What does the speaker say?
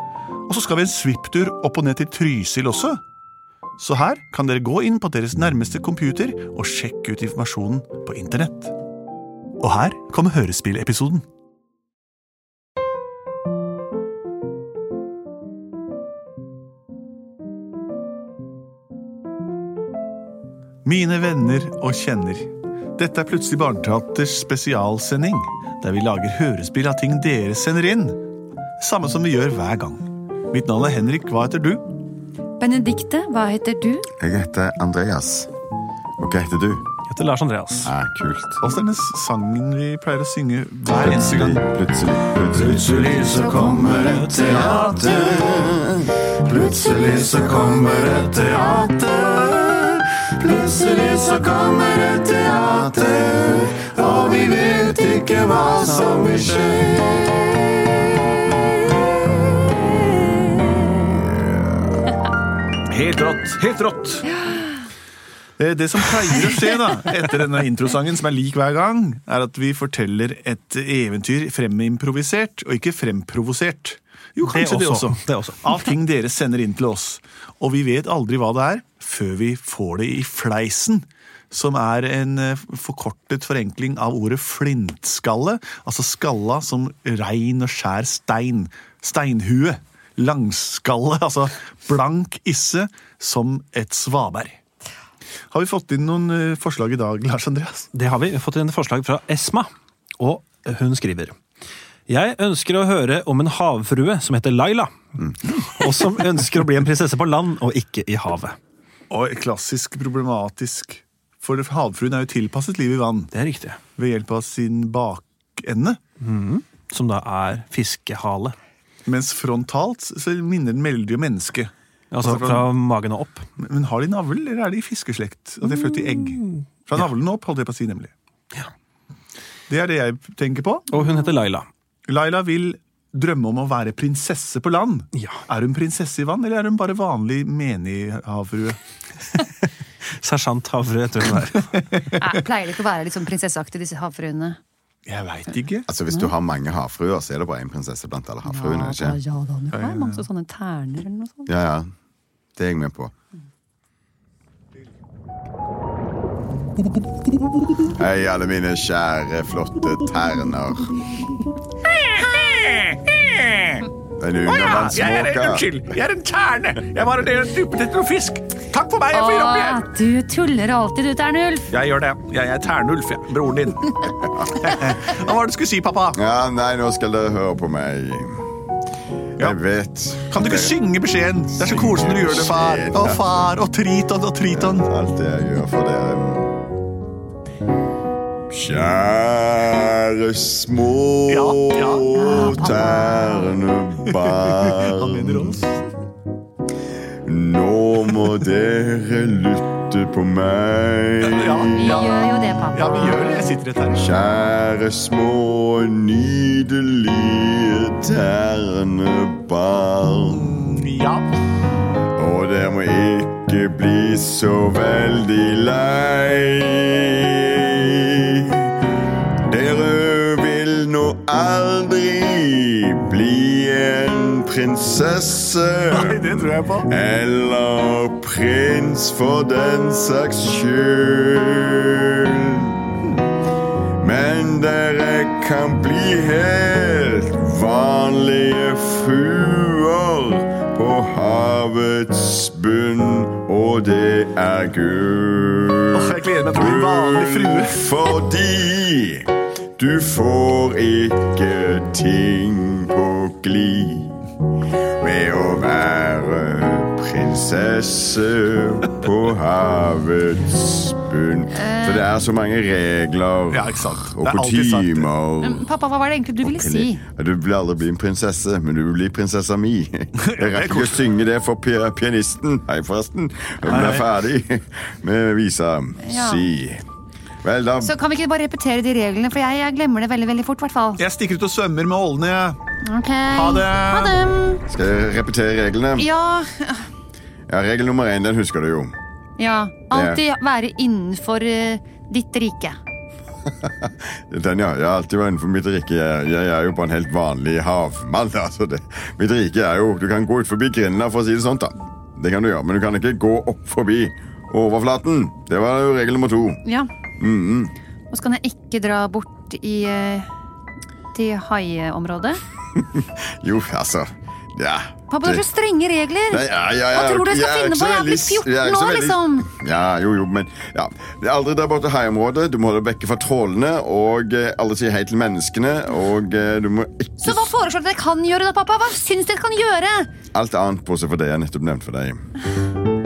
Og så skal vi en svipptur opp og ned til Trysil også. Så her kan dere gå inn på deres nærmeste computer og sjekke ut informasjonen på internett. Og her kommer hørespillepisoden. Mine venner og kjenner. Dette er Plutselig barneteaters spesialsending, der vi lager hørespill av ting dere sender inn. Samme som vi gjør hver gang. Mitt navn er Henrik, hva heter du? Benedikte, hva heter du? Jeg heter Andreas. Og hva heter du? heter Lars Andreas. Ah, kult. Altså denne sangen vi pleier å synge hver eneste gang. plutselig, plutselig, plutselig så kommer et teater. Plutselig så kommer et teater. Plutselig så kommer et teater, og vi vet ikke hva som vil skje. Helt rått. Helt rått. Eh, Det som pleier å skje da, etter denne introsangen, som er lik hver gang, er at vi forteller et eventyr fremimprovisert, og ikke fremprovosert. Jo, kanskje det også. Det også. Av ting dere sender inn til oss. Og vi vet aldri hva det er, før vi får det i fleisen. Som er en eh, forkortet forenkling av ordet flintskalle. Altså skalla som rein og skjær stein. Steinhue. Langskalle, altså blank isse som et svaberg. Har vi fått inn noen eh, forslag i dag, Lars Andreas? Det har vi fått inn forslag fra Esma, og hun skriver Jeg ønsker å høre om en havfrue som heter Laila, og som ønsker å bli en prinsesse på land og ikke i havet. Og klassisk problematisk. For havfruen er jo tilpasset livet i vann Det er riktig. ved hjelp av sin bakende. Som da er fiskehale. Mens frontalt så minner den veldig om menneske. Altså fra magen og opp. Men men har de navl, eller er de i fiskeslekt? At de er født i egg? Fra navlen og opp, holdt jeg på å si, nemlig. Ja. Det er det jeg tenker på. Og hun heter Laila. Laila vil drømme om å være prinsesse på land. Ja. Er hun prinsesse i vann, eller er hun bare vanlig menig havfrue? Sersjant havfrue, tror jeg hun er. Eh, Pleier det ikke å være litt sånn prinsesseaktig, disse havfruene? Jeg veit ikke. Altså, Hvis du har mange havfruer, så er det bare en prinsesse blant alle havfruene. ja, ikke? da, ja da, du har masse sånne terner eller noe sånt. Ja, ja. Det er jeg med på. Hei, alle mine kjære, flotte terner. En undervannsmåke. Jeg er en terne! Jeg var en duppet etter noe fisk. Takk for meg, Å, du tuller alltid, du, Ternulf! Jeg gjør det. Jeg er Ternulf, jeg. broren din. Hva var det du skulle si, pappa? Ja, nei, nå skal dere høre på meg. Ja. Jeg vet Kan du ikke Eh, synge beskjeden? Det er så koselig når du gjør det, far. Å, far, og Triton, og Triton. alt det jeg gjør for dere. Kjære små Ja, ja. Han ternebarn. mener oss. Nå må dere lytte på Ja, meg. Vi ja, gjør jo det, pappa. ja, vi gjør det. Jeg sitter rett her. Kjære små nydelige ternebarn. Ja. Og dere må ikke bli så veldig lei. Dere vil nå aldri bli en prinsesse. Det tror jeg på. Eller prins for den saks skyld. Men dere kan bli helt vanlige fruer på havets bunn, og det er gull. Jeg gleder meg til å bli vanlig frue. Fordi du får ikke ting på glid ved å være prinsesse på havets bunn. For det er så mange regler Ja, ikke sant. og Det er alltid sagt det. kutymer. Men Pappa, hva var det egentlig du ville si? Ja, Du vil aldri bli en prinsesse, men du vil bli prinsessa mi. Jeg rakk ikke å synge det for pi- pianisten. Hei, forresten. Hun er ferdig med visa Ja. si. Vel, da Så kan vi ikke bare repetere de reglene, for jeg, jeg glemmer det veldig veldig fort. Hvertfall. Jeg stikker ut og svømmer med ålene. jeg. Ok. Ha det. Ha det. skal jeg repetere reglene. Ja, Ja, Regel nummer én, den husker du jo. ja. Alltid være innenfor eh, ditt rike. Den, ja. Jeg har alltid vært innenfor mitt rike. Jeg, jeg er jo på en helt vanlig havmann. Altså det. Mitt rike er jo Du kan gå ut forbi grindene, for å si det sånn, da. Det kan du gjøre, men du kan ikke gå opp forbi overflaten. Det var jo regel nummer to. Ja. Mm-hmm. Og så kan jeg ikke dra bort i eh, til haiområdet. Jo, altså Ja. Pappa, du har det- så strenge regler! Nei, ja, ja, ja, Hva tror du jeg skal er finne ikke på? så Jeg blir veldig- 14 jeg er ikke så år, veldig- liksom! Ja, jo, jo, men ja. Det er Aldri der borte haiområdet. Du må holde vekke fra trålene, og eh, aldri si hei til menneskene, og eh, du må ikke Så hva foreslår du at jeg kan gjøre da, pappa? Hva syns du jeg kan gjøre? Alt annet bortsett fra det jeg nettopp nevnte for deg.